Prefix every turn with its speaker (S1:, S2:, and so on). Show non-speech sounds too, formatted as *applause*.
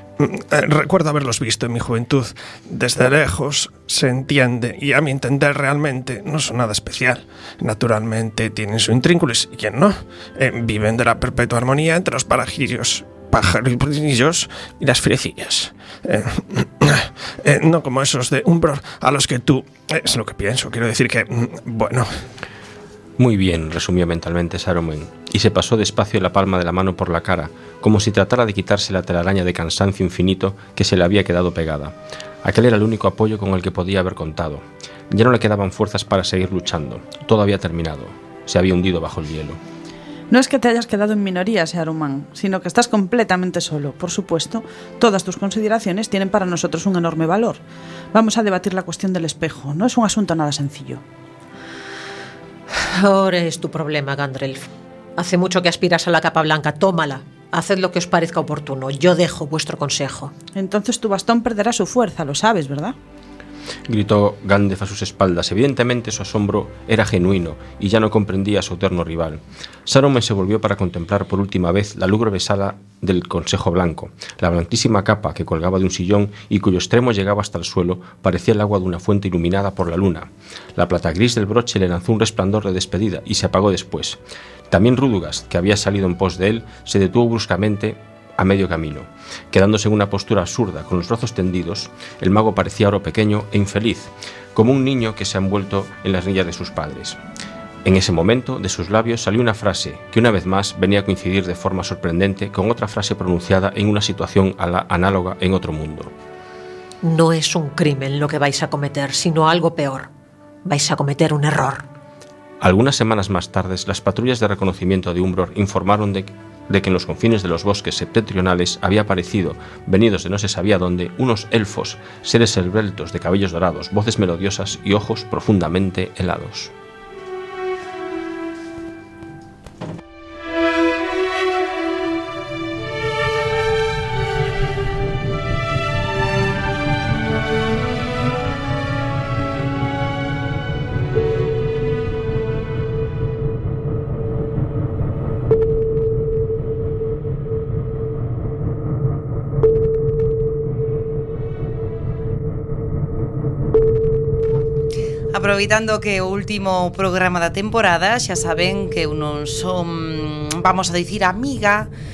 S1: Eh, Recuerdo haberlos visto en mi juventud. Desde lejos se entiende y a mi entender realmente no son nada especial. Naturalmente tienen su intrínculis y quien no. Eh, viven de la perpetua armonía entre los parajillos, pajarillos y las firecillas. Eh, *coughs* eh, no como esos de Umbror a los que tú... Es lo que pienso. Quiero decir que... mm, Bueno...
S2: Muy bien, resumió mentalmente Saruman, y se pasó despacio la palma de la mano por la cara, como si tratara de quitarse la telaraña de cansancio infinito que se le había quedado pegada. Aquel era el único apoyo con el que podía haber contado. Ya no le quedaban fuerzas para seguir luchando. Todo había terminado. Se había hundido bajo el hielo.
S3: No es que te hayas quedado en minoría, Saruman, sino que estás completamente solo. Por supuesto, todas tus consideraciones tienen para nosotros un enorme valor. Vamos a debatir la cuestión del espejo. No es un asunto nada sencillo.
S4: Ahora es tu problema, Gandalf. Hace mucho que aspiras a la capa blanca. Tómala. Haced lo que os parezca oportuno. Yo dejo vuestro consejo.
S3: Entonces tu bastón perderá su fuerza, lo sabes, ¿verdad?
S2: Gritó Gandalf a sus espaldas. Evidentemente su asombro era genuino y ya no comprendía a su eterno rival. Saruman se volvió para contemplar por última vez la lúgubre sala del Consejo Blanco. La blanquísima capa que colgaba de un sillón y cuyo extremo llegaba hasta el suelo parecía el agua de una fuente iluminada por la luna. La plata gris del broche le lanzó un resplandor de despedida y se apagó después. También Rudugast, que había salido en pos de él, se detuvo bruscamente a medio camino. Quedándose en una postura absurda, con los brazos tendidos, el mago parecía ahora pequeño e infeliz, como un niño que se ha envuelto en las niñas de sus padres. En ese momento, de sus labios salió una frase que una vez más venía a coincidir de forma sorprendente con otra frase pronunciada en una situación a la análoga en otro mundo.
S4: No es un crimen lo que vais a cometer, sino algo peor. Vais a cometer un error.
S2: Algunas semanas más tarde, las patrullas de reconocimiento de Umbror informaron de, de que en los confines de los bosques septentrionales había aparecido, venidos de no se sabía dónde, unos elfos, seres esbeltos de cabellos dorados, voces melodiosas y ojos profundamente helados.
S5: Aproveitando que o último programa da temporada Xa saben que eu non son Vamos a dicir amiga